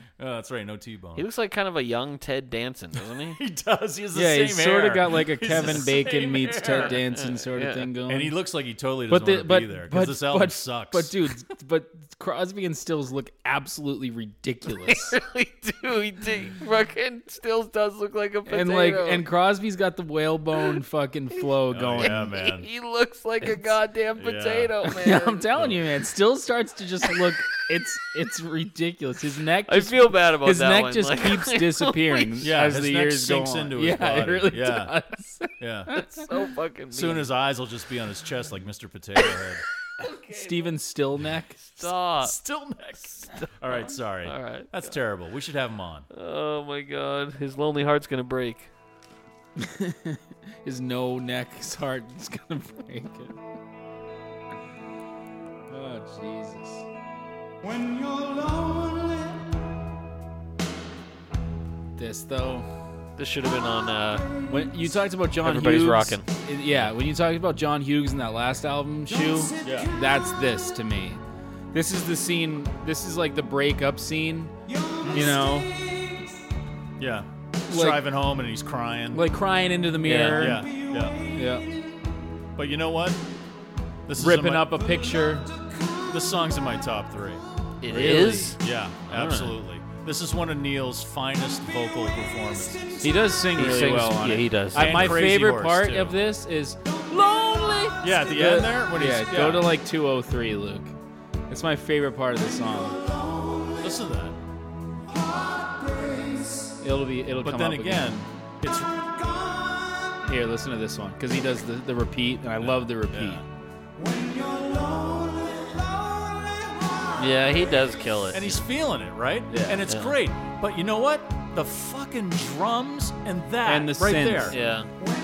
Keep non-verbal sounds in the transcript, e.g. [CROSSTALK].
Oh, that's right, no T-bone. He looks like kind of a young Ted Danson, doesn't [LAUGHS] he? [LAUGHS] [LAUGHS] He does. He has the Yeah, same he's sort hair. of got like a He's the Kevin Bacon same meets hair. Ted Danson sort of thing going. And he looks like he totally doesn't but the, want to but be there because but this album but, sucks. but dude, [LAUGHS] but Crosby and Stills look absolutely ridiculous. really do. He did. Fucking Stills does look like a potato. and like and Crosby's got the whalebone fucking flow oh, going. [LAUGHS] yeah, [LAUGHS] man. he looks like a goddamn potato, man. I'm telling you, man. Still starts to just look. It's it's ridiculous. His neck. I Just, feel bad about his that neck one. just [LAUGHS] Like, keeps like, disappearing Yeah, as his the neck years go sinks on. into his yeah, it body. really Yeah. does. [LAUGHS] Yeah. [LAUGHS] So fucking mean. Soon his eyes will just be on his chest like Mr. [LAUGHS] Potato Head. Steven Still neck. Stop. Still [LAUGHS] next. All right, sorry. Uh, All right. That's terrible. We should have him on. Oh my god. His lonely heart's gonna break. His no neck. [LAUGHS] His heart is gonna break. It. Oh Jesus. When you're lonely, This though. This should have been on uh When you talked about John Everybody's Hughes, rocking. it- yeah. When you talked about John Hughes in that last album, Shoe, that's this to me. This is the scene. This is like the breakup scene. You know, Yeah. He's Like- driving home and he's crying. like crying into the mirror. yeah, yeah. yeah. But you know what? This is in Ripping my- up a picture. This song's in my top three. It is. Yeah, absolutely. This is one of Neil's finest vocal performances. He does sing He really sings- well on yeah, it. he does. I- And my Crazy favorite Horse, part too. of this is lonely. Yeah, at the end there, when yeah, he's- go yeah. to like 203, Luke. It's my favorite part of the song. Listen to that. It'll be. It'll But come then up again, it's Here, listen to this one because he does the, the repeat, and I love the repeat. Yeah, he does kill it. and he's feeling it, right? Yeah, and it's yeah. great. But you know what? The fucking drums and that And the right synths. there. yeah.